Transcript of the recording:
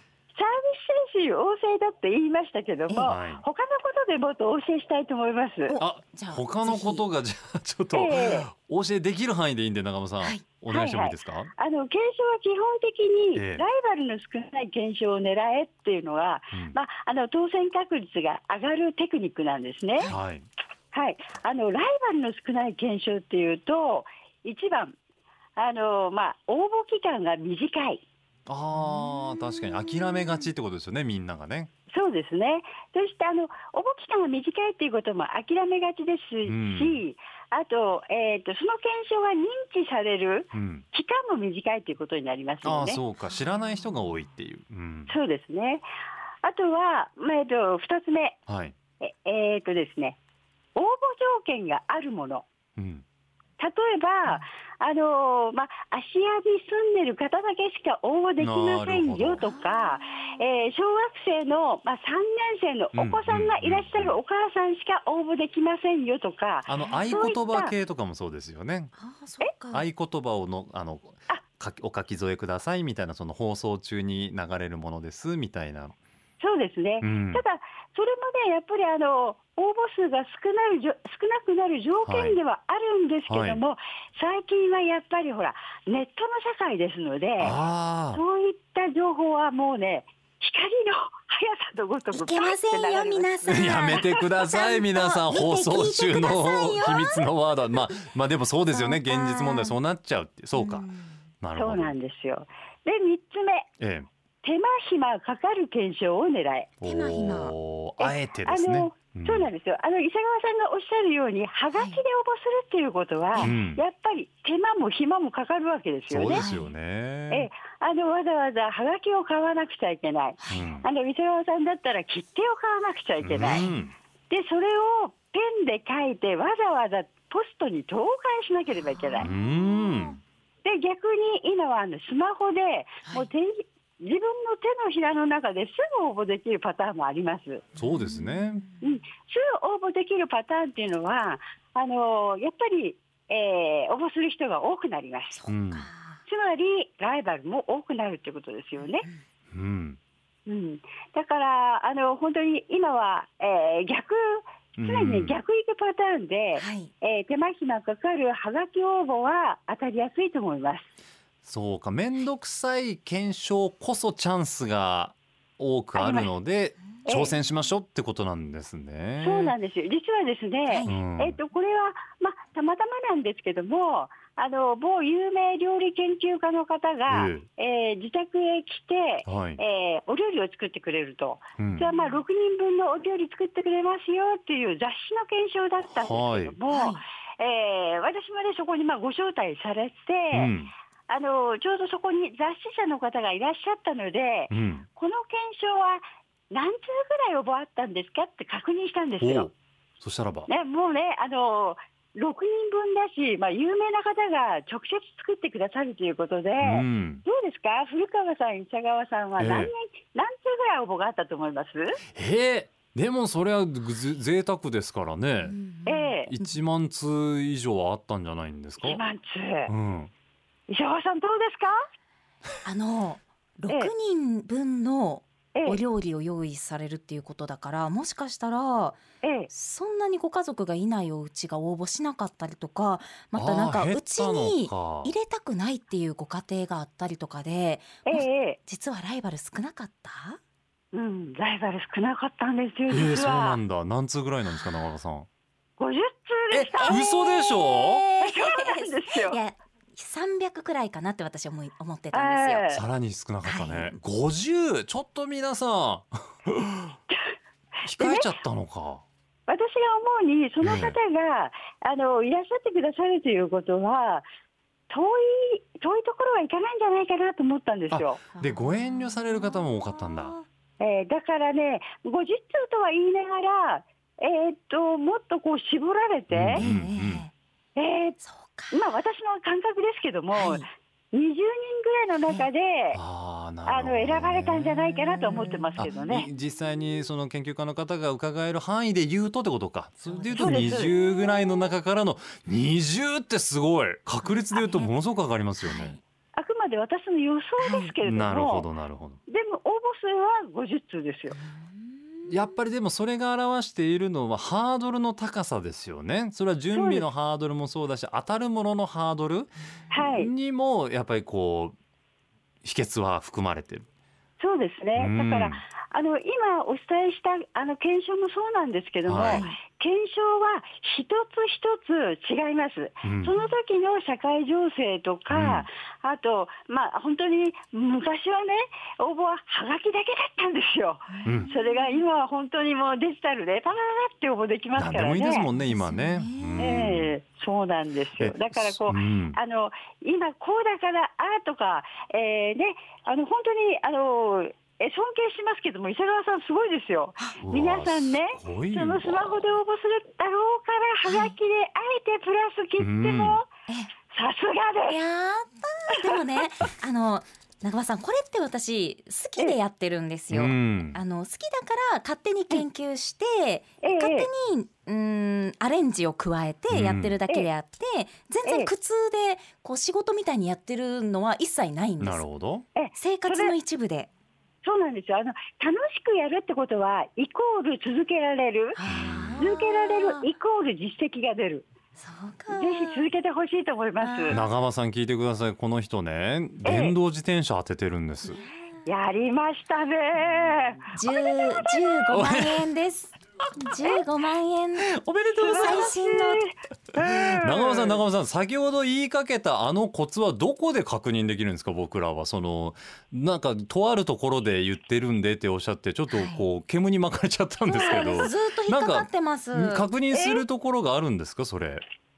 サービス精神旺盛だって言いましたけども、はい他のことでもっとお教えしたいと思います。おあじゃあ他のことがじゃあちょっとええお教えできる範囲でいいんで長間さん、はいお願いしてもいいですか、あの検証は基本的にええライバルの少ない検証を狙えっていうのは、うんまあ、あの当選確率が上がるテクニックなんですね。はいはい、あのライバルの少ない検証っていうと、1番、あのまあ、応募期間が短い、あー確かに諦めがちってことですよねみんながね、そうですね、そしてあの応募期間が短いっていうことも諦めがちですし、うんあと,、えー、と、その検証は認知されるうん、期間も短いっていうことになりますあよあね。そうか知らない人が多いっていう、うん、そうですね。あとは、まあ、えっと、二つ目、はい、え、えーっとですね。応募条件があるもの。うん、例えば、あのーまあ、芦屋に住んでる方だけしか応募できませんなるほよどとか、えー小学生の、まあ、3年生のお子さんがいらっしゃるお母さんしか応募できませんよとか、あの合言葉系とかもそうですよねあーそうか。合言葉をのあのあかお書き添えくださいみたいなその放送中に流れるものですみたいな、そうですね。うんた、だ、それもね、やっぱりあの応募数が少なるじょ少なくなる条件ではあるんですけども、最近はやっぱりほら、ネットの社会ですので、あそういった情報はもうね、光の速さとごとくいけませんよパッて流れます皆さあん。やめてくださちゃんいと皆さん見て放送中の聞いてくださいよ秘密のワードはまあまあでもそうですよねそうか現実問題そうなっちゃうってそうか、なるそほうどなんですよ。で、3つ目、ええ手間暇かかる検証を狙え。手間暇おえーあえてですねあのうんそうなんですよ。あの、伊佐川さんがおっしゃるように、はがきで応募するっていうことは、うんやっぱり手間も暇もかかるわけですよそうねで。すよええね、あのわざわざはがきを買わなくちゃいけない、うんあの伊勢川さんだったら切手を買わなくちゃいけない、うんでそれをペンで書いて、わざわざポストに投函しなければいけない、うでん逆に今はあのスマホで、もう手に自分の手のひらの中ですぐ応募できるパターンもあります。そうですねうん、すぐ応募できるパターンっていうのは、あのやっぱり、えー応募する人が多くなります。つうんまり、ライバルも多くなるってことですよね。うんうん、だからあの本当に今は、えー逆うつまりね、ん逆行くパターンで、はい。えー手間暇かかるはがき応募は当たりやすいと思います。そうか面倒くさい検証こそチャンスが多くあるのでええ挑戦しましょうってことなんですね。そうなんですよ。実はですね、うんえっ、とこれはまあたまたまなんですけども、あの某有名料理研究家の方が、ええー自宅へ来て。はい。えーお料理を作ってくれると、うんじゃあまあ6人分のお料理作ってくれますよっていう雑誌の検証だったんですけども、はいえー私もね、そこにまあご招待されて、うんあの、ちょうどそこに雑誌社の方がいらっしゃったので、うん。この検証は何通ぐらい応募あったんですかって確認したんですおよう。そしたらば。ね、もうね、あの、6人分だし、まあ、有名な方が直接作ってくださるということで、うん。どうですか古川さん、伊佐川さんはええ何人、何通ぐらい応募があったと思います、えーでもそれはぐず贅沢ですからね。ええ一万通以上はあったんじゃないんですか。 1万通。うん。伊佐川さんどうですかあのええ六人分のえお料理を用意されるっていうことだから、もしかしたらえ、ええ。そんなにご家族がいないお家が応募しなかったりとか、またなんあかー減うっちたのにか入れたくないっていうご家庭があったりとかで、ええええ実はライバル少なかった？うん、ライバル少なかったんですよ、えー、実そうなは。んだ。何通ぐらいなんですか、長田さん。 50通でえした。、嘘でしょ。そうなんですよい。や300くらいかなって私思い思ってたんですよ。ええさらに少なかったはねい。五十、ちょっと皆 さん。控えちゃったのか。私が思うに、その方が、あのいらっしゃってくださるということは、遠い遠いところは行かないんじゃないかなと思ったんですよ。でご遠慮される方も多かったんだえーだからね、50通とは言いながら、えーっともっとこう絞られて、ええうんうんえそうか。ーまあ、私の感覚ですけども、はい20人ぐらいの中で、あーなあるほのどね選ばれたんじゃないかなと思ってますけどあね。い実際にその研究家の方が伺える範囲で言うとってことか。それで言うとそうです20ぐらいの中からの20ってすごい確率で言うとものすごく上がりますよね。あくまで私の予想ですけれども、なるほどなるほど。でも応募数は50通ですよ。やっぱりでもそれが表しているのはハードルの高さですよね。それは準備のハードルもそうだし当たるもののハードルはい、にもやっぱりこう秘訣は含まれてる。そうですね。うんだからあの今お伝えしたあの検証もそうなんですけども、はい検証は一つ一つ違います。うんその時の社会情勢とか、あと、まあ、本当に昔はね、応募ははがきだけだったんですよ。うんそれが今は本当にもうデジタルでパラパラって応募できます何かでらね。もいいですもんね今ね。うんええそうなんですよ。だからこう、んあの今こうだからあーとか、えーね、あの本当にあのえ尊敬しますけども伊勢川さんすごいですよ。皆さんねうわすごいわそのスマホで応募するだろうからはがきであえてプラス切ってうんもえさすがです。やったーでも ねあの中場さんこれって私好きでやってるんですよ。うんあの好きだから勝手に研究して、ええ勝手にうんアレンジを加えてやってるだけであって、全然苦痛でこう仕事みたいにやってるのは一切ないんでなする。ほど。え生活の一部で。そうなんですよ。あの楽しくやるってことはイコール続けられる。あー続けられるイコール実績が出る。そうぜか。ひ続けてほしいと思います。うん長間さん聞いてくださいこの人ね電動自転車当ててるんです、やりましたね。十十五万円です。十五万円。おめでとうござい最ます新の。長間さん長長間さん先ほど言いかけたあのコツはどこで確認できるんですか僕らはそのなんかとあるところで言ってるんでっておっしゃってちょっとこう煙に巻かれちゃったんですけど、ずっと引っかかってます。確認するところがあるんですかそれ